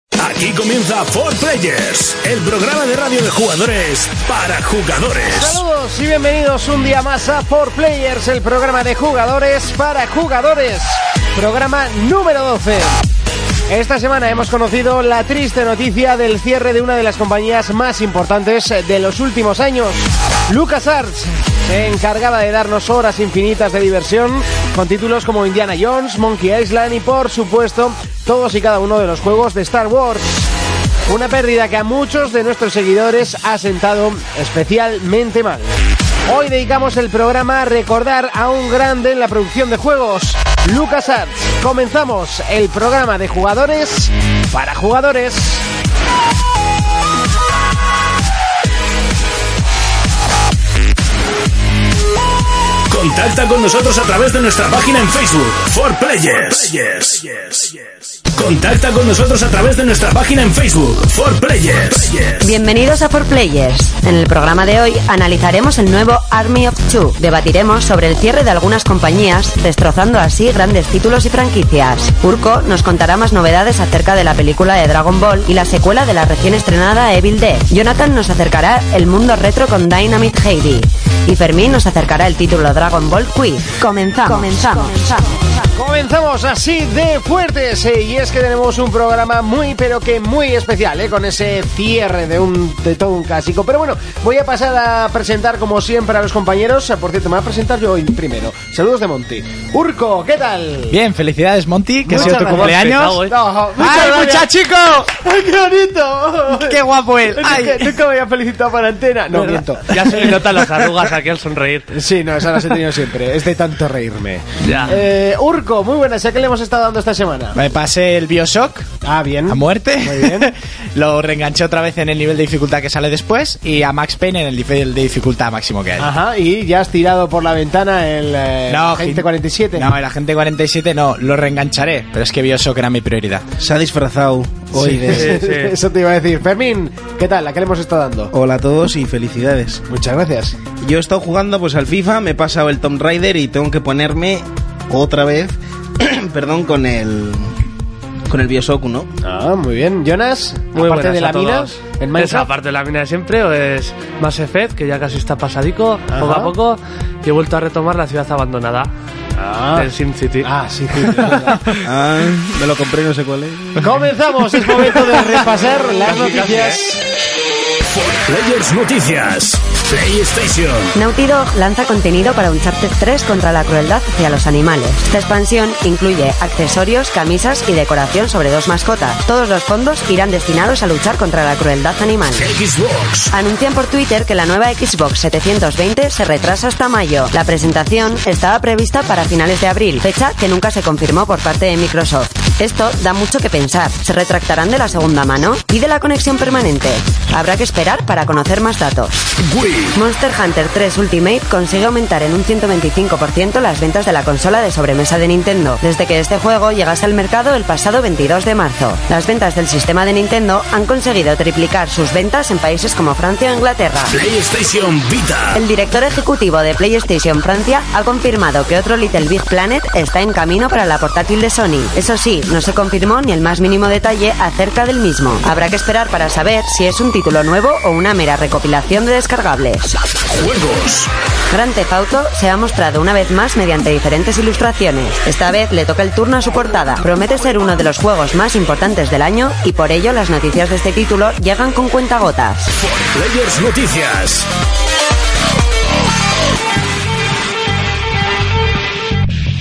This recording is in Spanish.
Aquí comienza For Players, el programa de radio de jugadores para jugadores. Saludos y bienvenidos un día más a 4Players, el programa de jugadores para jugadores. Programa número 12. Esta semana hemos conocido la triste noticia del cierre de una de las compañías más importantes de los últimos años. LucasArts se encargaba de darnos horas infinitas de diversión con títulos como Indiana Jones, Monkey Island y por supuesto todos y cada uno de los juegos de Star Wars. Una pérdida que a muchos de nuestros seguidores ha sentado especialmente mal. Hoy dedicamos el programa a recordar a un grande en la producción de juegos, LucasArts. Comenzamos el programa de jugadores para jugadores. Contacta con nosotros a través de nuestra página en Facebook, For Players. Contacta con nosotros a través de nuestra página en Facebook, For Players. Bienvenidos a 4Players. En el programa de hoy analizaremos el nuevo Army of Two. Debatiremos sobre el cierre de algunas compañías, destrozando así grandes títulos y franquicias. Urco nos contará más novedades acerca de la película de Dragon Ball y la secuela de la recién estrenada Evil Dead. Jonathan nos acercará el mundo retro con Dynamite Heidi. Y Fermín nos acercará el título Dragon Ball Quiz. Comenzamos. Comenzamos. Comenzamos así de fuertes eh, y es que tenemos un programa muy pero que muy especial eh, con ese cierre de un de todo un clásico. Pero bueno, voy a pasar a presentar como siempre a los compañeros. Ah, Por cierto, me voy a presentar yo hoy primero. Saludos de Monty. Urco, ¿qué tal? Bien, felicidades Monty, que ha sido Muchas tu gracias. cumpleaños. No, muchas ¡Ay, gracias. muchachico! ¡Ay, qué bonito! ¡Qué guapo él! Nunca, ¡Ay! nunca me había felicitado para antena. No, miento. Ya se le notan las arrugas aquí al sonreír. Sí, no, esa las he tenido siempre. Es de tanto reírme. Ya. Eh, Urco, muy buenas. ¿A qué le hemos estado dando esta semana? Me pasé el Bioshock Ah, bien. a muerte. Muy bien. Lo reenganché otra vez en el nivel de dificultad que sale después y a Max Payne en el nivel de dificultad máximo que hay. Ajá, y ya has tirado por la ventana el eh, Gente gente- 47. No, el agente 47 no, lo reengancharé, pero es que Bioshock era mi prioridad. Se ha disfrazado hoy Sí, de... sí. Eso te iba a decir. Fermín, ¿qué tal? ¿A qué le hemos estado dando? Hola a todos y felicidades. Muchas gracias. Yo he estado jugando pues al FIFA, me he pasado el Tomb Raider y tengo que ponerme otra vez, perdón, con el con el Bioshock, ¿no? Ah, muy bien. Jonas, Muy aparte buenas de la a mina, todos. en ¿Es Minecraft. aparte de la mina de siempre o es más Effect, que ya casi está pasadico, poco a poco, y he vuelto a retomar la ciudad abandonada Ah. del SimCity. Ah, sí, sí, es verdad. Ah, me lo compré, no sé cuál es. Comenzamos, es momento de repasar las ¿eh? noticias. Players Noticias, PlayStation, Naughty Dog lanza contenido para Uncharted 3 contra la crueldad hacia los animales. Esta expansión incluye accesorios, camisas y decoración sobre dos mascotas. Todos los fondos irán destinados a luchar contra la crueldad animal. Xbox, Anuncian por Twitter que la nueva Xbox 720 se retrasa hasta mayo. La presentación estaba prevista para finales de abril, fecha que nunca se confirmó por parte de Microsoft. Esto da mucho que pensar. ¿Se retractarán de la segunda mano y de la conexión permanente? Habrá que esperar para conocer más datos. Wii, Monster Hunter 3 Ultimate consigue aumentar en un 125% las ventas de la consola de sobremesa de Nintendo, desde que este juego llegase al mercado el pasado 22 de marzo. Las ventas del sistema de Nintendo han conseguido triplicar sus ventas en países como Francia e Inglaterra. PlayStation Vita, El director ejecutivo de PlayStation Francia ha confirmado que otro Little Big Planet está en camino para la portátil de Sony. Eso sí, no se confirmó ni el más mínimo detalle acerca del mismo. Habrá que esperar para saber si es un título nuevo o una mera recopilación de descargables. Juegos, Gran Theft Auto se ha mostrado una vez más mediante diferentes ilustraciones. Esta vez le toca el turno a su portada. Promete ser uno de los juegos más importantes del año y por ello las noticias de este título llegan con cuentagotas. Players Noticias,